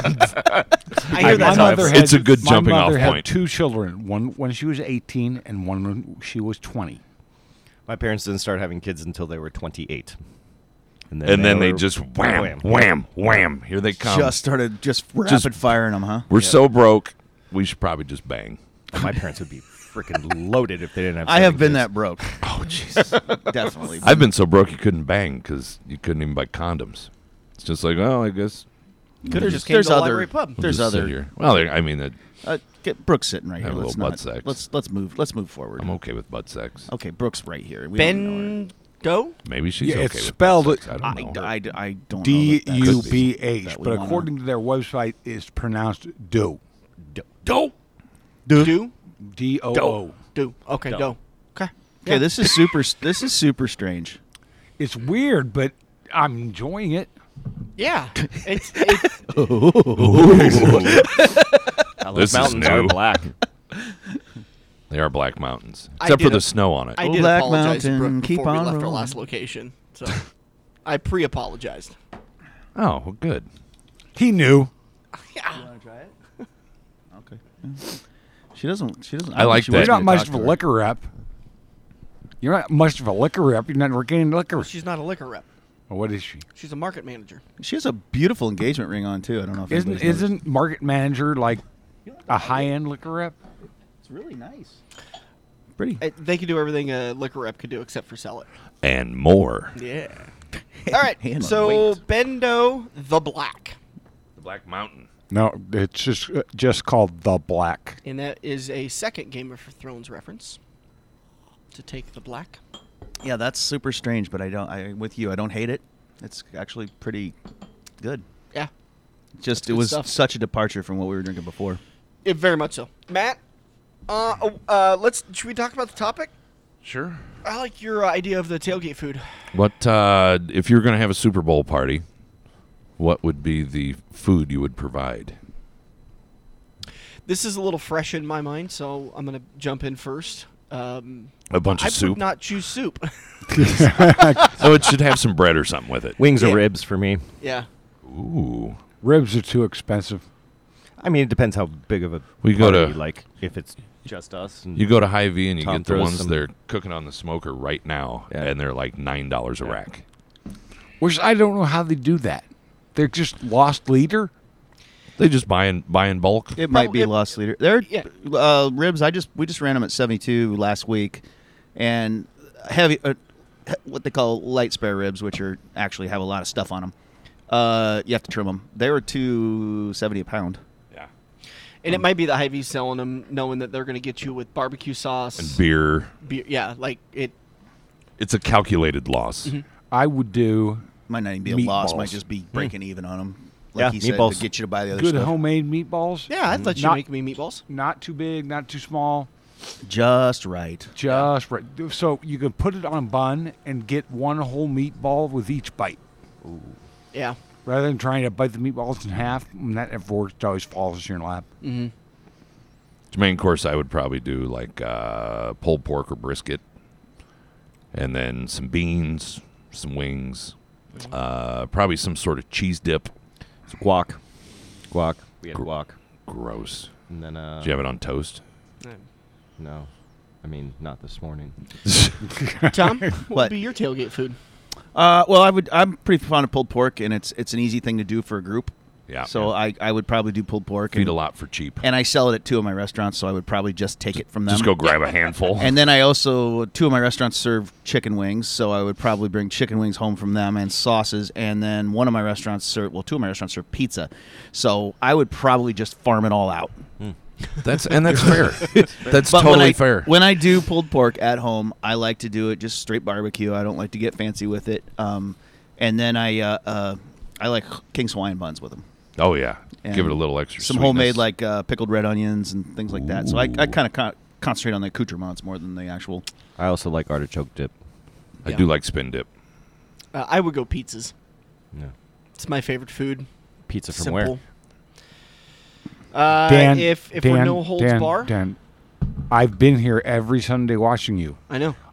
my hear that. mother It's had- a good my jumping mother off had point. Two children, one when she was 18 and one when she was 20. My parents didn't start having kids until they were 28. then, and then they were- just wham, wham, wham. Here they come. just started just rapid firing them, huh? we're so broke. We should probably just bang. My parents would be freaking loaded if they didn't have. I have been that seven kids. broke, Oh jeez. definitely. I've been so broke you couldn't bang because you couldn't even buy condoms. It's just like, oh, I guess. Could have just came there's to the other- library pub. we'll There's just sit other- Here. Well, I mean, that- Uh, get Brooks sitting right here. Have a Let's little butt not. sex. Let's let's move. Let's move forward. I'm okay with butt sex. Okay, Brooks right here. We don't know her. Ben Go. Maybe she's Yeah, okay it's with spelled- butt sex. I I, don't know. I, I don't D know. that U that's- B H, that we but wanna- according to their website, it's pronounced do. Dope. Do. D O O. Do. Okay. Go. Okay. Okay, this is super. This is super strange. It's weird, but I'm enjoying it. Yeah. It's, it, I love This is mountains are new. black. They are black mountains, I except did for the a- snow on it. I Oh, did Black apologize to Mountain, Brooke keep before we on left our rolling. last location, so I pre-apologized. oh, well, good. He knew. Yeah. Okay. She doesn't. She doesn't. I don't like think she You're that. wants me not to much talk of a to her. liquor rep. You're not much of a liquor rep. You're not getting liquor. She's not a liquor rep. Well, what is she? She's a market manager. She has a beautiful engagement ring on too. I don't know if Isn't anybody's noticed. isn't market manager like a high end liquor rep? It's really nice. Pretty. Uh, They can do everything a liquor rep could do except for sell it. And more. Yeah. All right. Handle so weight. Bendo the Black, The Black Mountain. No, it's just uh, just called the black. and that is a second Game of Thrones reference. To take the black. Yeah, that's super strange, but I don't. I with you. I don't hate it. It's actually pretty good. Yeah. Just it good was stuff. such a departure from what we were drinking before. It very much so. Matt, uh, oh, uh, let's should we talk about the topic? Sure. I like your uh, idea of the tailgate food. What uh, if you were going to have a Super Bowl party? What would be the food you would provide? This is a little fresh in my mind, so I'm gonna jump in first. Um, A bunch I of soup. would not choose soup. oh, it should have some bread or something with it. Wings Yeah. or ribs for me. yeah. Ooh. Ribs are too expensive. I mean, it depends how big of a We go party, to- like if it's just us. And You go to Hy-Vee and you Tom get the throws ones some- they're cooking on the smoker right now, Yeah. and they're like nine dollars a Yeah. rack. Which I don't know how they do that. They're just lost leader. They just buy in buy in bulk. It might Prob- be it- lost leader. There, Yeah. uh, ribs. I just we just ran them at seventy two last week, and heavy, uh, he- what they call light spare ribs, which are actually have a lot of stuff on them. Uh, you have to trim them. They were two seventy a pound. Yeah. And it might be the Hy-Vee selling them, knowing that they're going to get you with barbecue sauce. And beer. beer. Yeah, like it. It's a calculated loss. Mm-hmm. I would do Might not even be a loss. Meatballs. Hmm. Might just be breaking even on them. Yeah, Like he said, meatballs. to get you to buy the other good stuff. homemade meatballs. Yeah, I'd let you Not- make me meatballs. Not too big, not too small. Just right. Just right. So you can put it on a bun and get one whole meatball with each bite. Yeah. Rather than trying to bite the meatballs in half, and that of course always falls in your lap. Uh, As main course, I would probably do like uh, pulled pork or brisket, and then some beans, some wings, Mm-hmm. uh, probably some sort of cheese dip. It's guac, guac. We had guac, Gross. and then uh, Did you have it on toast? no, I mean not this morning. Tom, what, What? would be your tailgate food? Uh, well, I would. I'm pretty fond of pulled pork, and it's it's an easy thing to do for a group. Yeah, So I, I would probably do pulled pork. Feed And, a lot for cheap. And I sell it at two of my restaurants, so I would probably just take it from them. Just go grab a handful. And then I also two of my restaurants serve chicken wings, so I would probably bring chicken wings home from them and sauces. And then one of my restaurants serve well, two of my restaurants serve pizza, so I would probably just farm it all out. Hmm. that's and that's fair. That's But totally when I, fair. When I do pulled pork at home, I like to do it just straight barbecue. I don't like to get fancy with it. Um, and then I uh, uh, I like King's Hawaiian buns with them. oh yeah, And give it a little extra. Some homemade sweetness. like uh, pickled red onions and things like that. So I, I kind of con- concentrate on the accoutrements more than the actual. I also like artichoke dip. I do like spin dip. Uh, I would go pizzas. Yeah. It's my favorite food. Pizza from Simple. where? Uh, Dan, if if Dan, we're no holds Dan, bar, Dan, I've been here every Sunday watching you. I know.